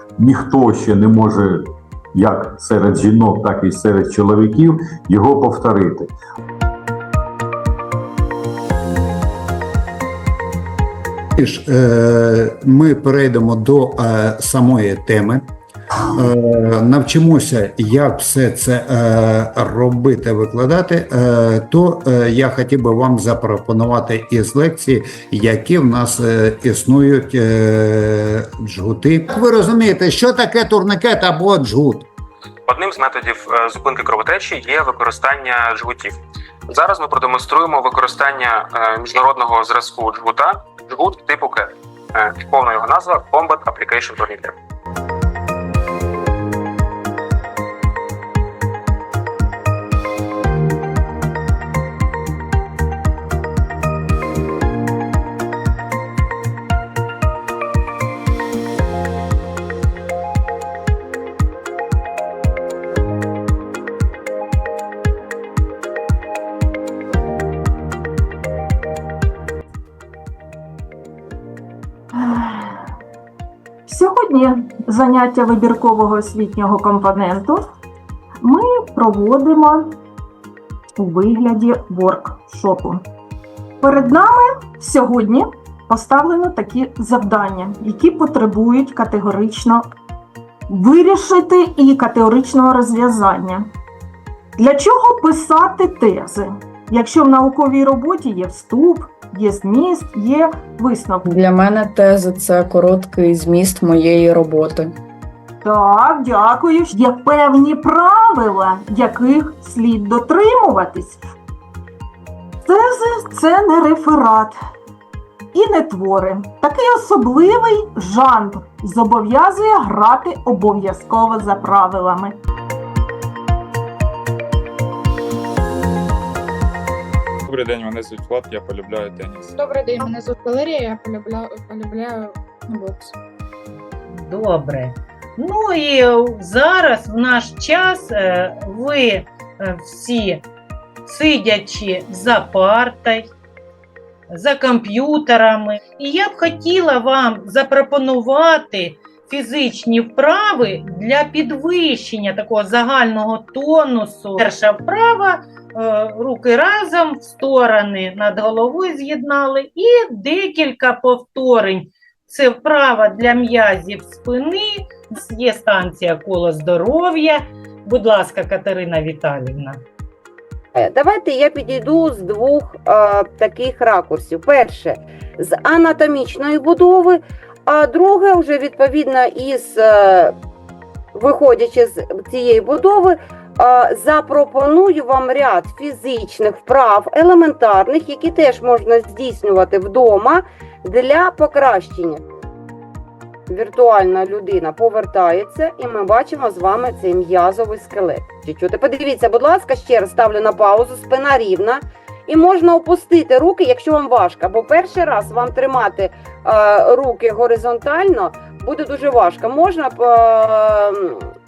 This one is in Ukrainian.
ніхто ще не може, як серед жінок, так і серед чоловіків, його повторити. Е, ми перейдемо до е, самої теми. Е, навчимося, як все це е, робити, викладати, е, то я хотів би вам запропонувати із лекції, які в нас існують джгути. Ви розумієте, що таке турникет або джгут? Одним з методів зупинки кровотечі є використання жгутів. Зараз ми продемонструємо використання міжнародного зразку джгута, джгут типу. Е, Повна його назва Combat Application Tourniquet. Наступні заняття вибіркового освітнього компоненту ми проводимо у вигляді воркшопу. Перед нами сьогодні поставлено такі завдання, які потребують категорично вирішити і категоричного розв'язання. Для чого писати тези? Якщо в науковій роботі є вступ, є зміст, є висновок. Для мене теза це короткий зміст моєї роботи. Так, дякую. Є певні правила, яких слід дотримуватись. Тези це не реферат і не твори. Такий особливий жанр зобов'язує грати обов'язково за правилами. Добрий день, мене звуть Влад, я полюбляю теніс. Добрий день, мене звуть Валерія, я полюбляю, полюбляю бокс. Добре. Ну і зараз, в наш час, е, ви е, всі сидячи за партою, за комп'ютерами. І я б хотіла вам запропонувати фізичні вправи для підвищення такого загального тонусу. Перша вправа, руки разом, в сторони над головою з'єднали, і декілька повторень. Це вправа для м'язів спини, є станція коло здоров'я. Будь ласка, Катерина Віталівна. Е, Давайте я підійду з двох е, таких ракурсів. Перше з анатомічної будови, а друге, вже відповідно із е, виходячи з цієї будови, е, запропоную вам ряд фізичних вправ, елементарних, які теж можна здійснювати вдома для покращення. Віртуальна людина повертається, і ми бачимо з вами цей м'язовий скелет. Чи чути? Подивіться, будь ласка, ще раз ставлю на паузу, спина рівна. І можна опустити руки, якщо вам важко. Бо перший раз вам тримати е, руки горизонтально буде дуже важко. Можна е,